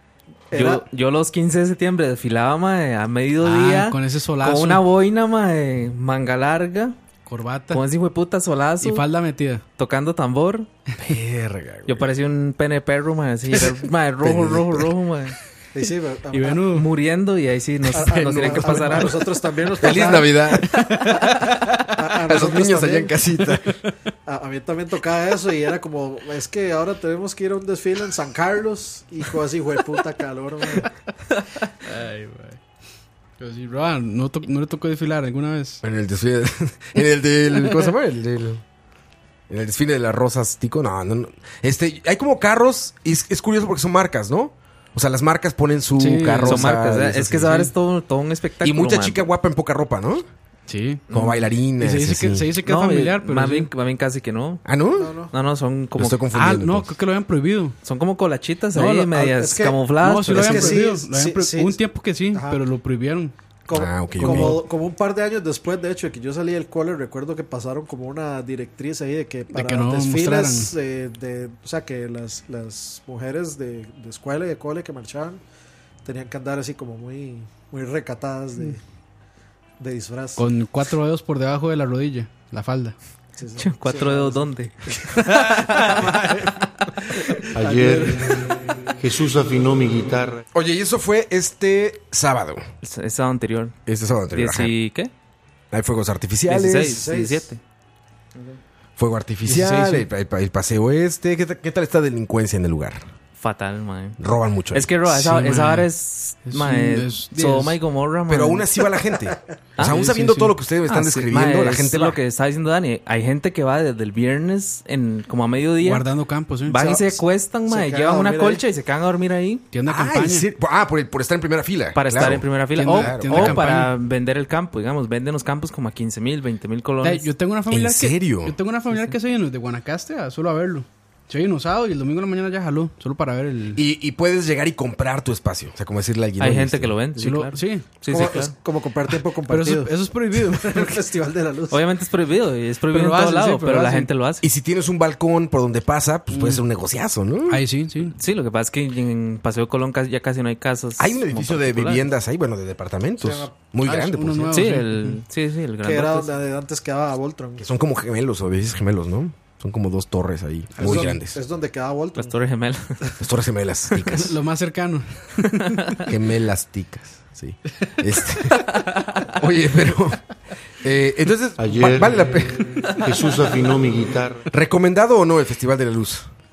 Era- Yo, yo los 15 de septiembre desfilaba, mae, a Ah, mediodía. con con, ese solazo. una boina, mae, manga larga. corbata. Con ese hijo de puta solazo. Y falda metida. tocando tambor. Yo parecía un pene de perro, mae, así. era, mae, rojo, rojo, rojo, mae. Y sí, a- Y a- venudo. Muriendo y ahí sí nos, nos no, tienen que a- pasar a algo. nosotros también nos Feliz pasaba. Navidad. A, a A esos nosotros niños allá también, en casita. a, a mí también tocaba eso y era como, es que ahora tenemos que ir a un desfile en San Carlos y cosas hijo de puta calor, man. Ay, güey. Pero sí, Roa, ¿no, to- ¿no le tocó desfilar alguna vez? En el desfile. En el del. ¿Cómo se llama? El del- En el desfile de las rosas, Tico. No, no, no. Este, hay como carros. Y es, es curioso porque son marcas, ¿no? O sea, las marcas ponen su Sí, carro. Son marcas, ¿eh? es que esa vara es todo, todo un espectáculo. Y mucha mae. chica guapa en poca ropa, ¿no? Sí. Como Mm. Y bailarines. se dice, que, así. se dice que No, es familiar, eh, pero. más, sí. bien, más bien casi que no. Ah, ¿no? No, no. No, no, son Lo como estoy Ah, no, confundiendo. pues. entonces. creo que lo habían prohibido. son como colachitas No, ahí lo- medias es que- camufladas. No, sí lo pero es habían que- sí, prohibido. sí, lo habían pro- sí. Hubo un tiempo que sí, Ajá. pero lo prohibieron. Como, Ah, ok, como, como un par de años después, de hecho, de que yo salí del cole, recuerdo que pasaron como una directriz ahí de que para que no desfiles, eh, de, o sea, que las, las mujeres de, de escuela y de cole que marchaban tenían que andar así como muy, muy recatadas de, de disfraz. Mm. Con cuatro dedos por debajo de la rodilla, la falda. Sí, sí. Cuatro dedos, ¿dónde? Ayer Jesús afinó mi guitarra. Oye, y eso fue este sábado. Esa esa anterior. Este sábado anterior. ajá. Dieci, ¿Qué? Hay fuegos artificiales. 16, 17. Fuego artificial. 16, el, el- el paseo este. ¿Qué, ta- qué tal está delincuencia en el lugar? Fatal, man. Roban mucho. Es que Roa, Sí, esa, esa man. vara es, Es man, un- es es- Sodoma es- y Gomorra, man. Pero aún así va la gente. O sea, aún sí, sabiendo sí, sí. todo lo que ustedes me están Ah, sí, describiendo, man, la es gente va. lo que está diciendo Dani. Hay gente que va desde el viernes en como a mediodía. Guardando campos, ¿eh? van y se se- cuestan, se man. quedan a Llevan una dormir ahí. colcha y se quedan a dormir ahí. Tienda Ah, campaña. en serio. Ah, por, el- por estar en primera fila. Para claro. estar en primera fila. Tienda- o claro. o tienda de para campaña. vender el campo, digamos. Venden los campos como a 15 mil, 20 mil Ay, colones. yo tengo una familia ¿En que, serio? Yo tengo una familia que se vino de Guanacaste a solo a verlo. Se vino un sábado y el domingo en la mañana ya jaló, solo para ver el... Y, y puedes llegar y comprar tu espacio. O sea, como decirle a alguien. Hay oye, gente este, que lo vende, sí, sí, lo- claro. sí. Sí, sí, como, claro. es como comprar tiempo Pero eso, compartido. eso es prohibido. el Festival de la Luz. Obviamente es prohibido, y es prohibido Pero lo en todo hacen, lado, sí, pero pero, lo la hacen. gente lo hace. Y si tienes un balcón por donde pasa, pues Mm. puede ser un negociazo, ¿no? Hay, Ahí sí, sí. Sí, lo que pasa es que en Paseo Colón casi- ya casi no hay casas. un como edificio de particulares. viviendas ahí, bueno, de departamentos. Se llama- muy Ah, es grande, por uno nuevo. cierto. Sí, Sí. el, sí, sí, el que era grandote. donde antes quedaba Voltron. Que son como gemelos o edificios gemelos, ¿no? Son como dos torres ahí, Es muy donde- grandes. Es donde quedaba Las Voltron. Torres Gemelas. Las torres gemelas, ticas. Lo más cercano. gemelas ticas, sí. Este, Oye, pero... eh, entonces, va- Ayer vale la pena. Jesús afinó mi guitarra. ¿Recomendado o no el Festival de la Luz?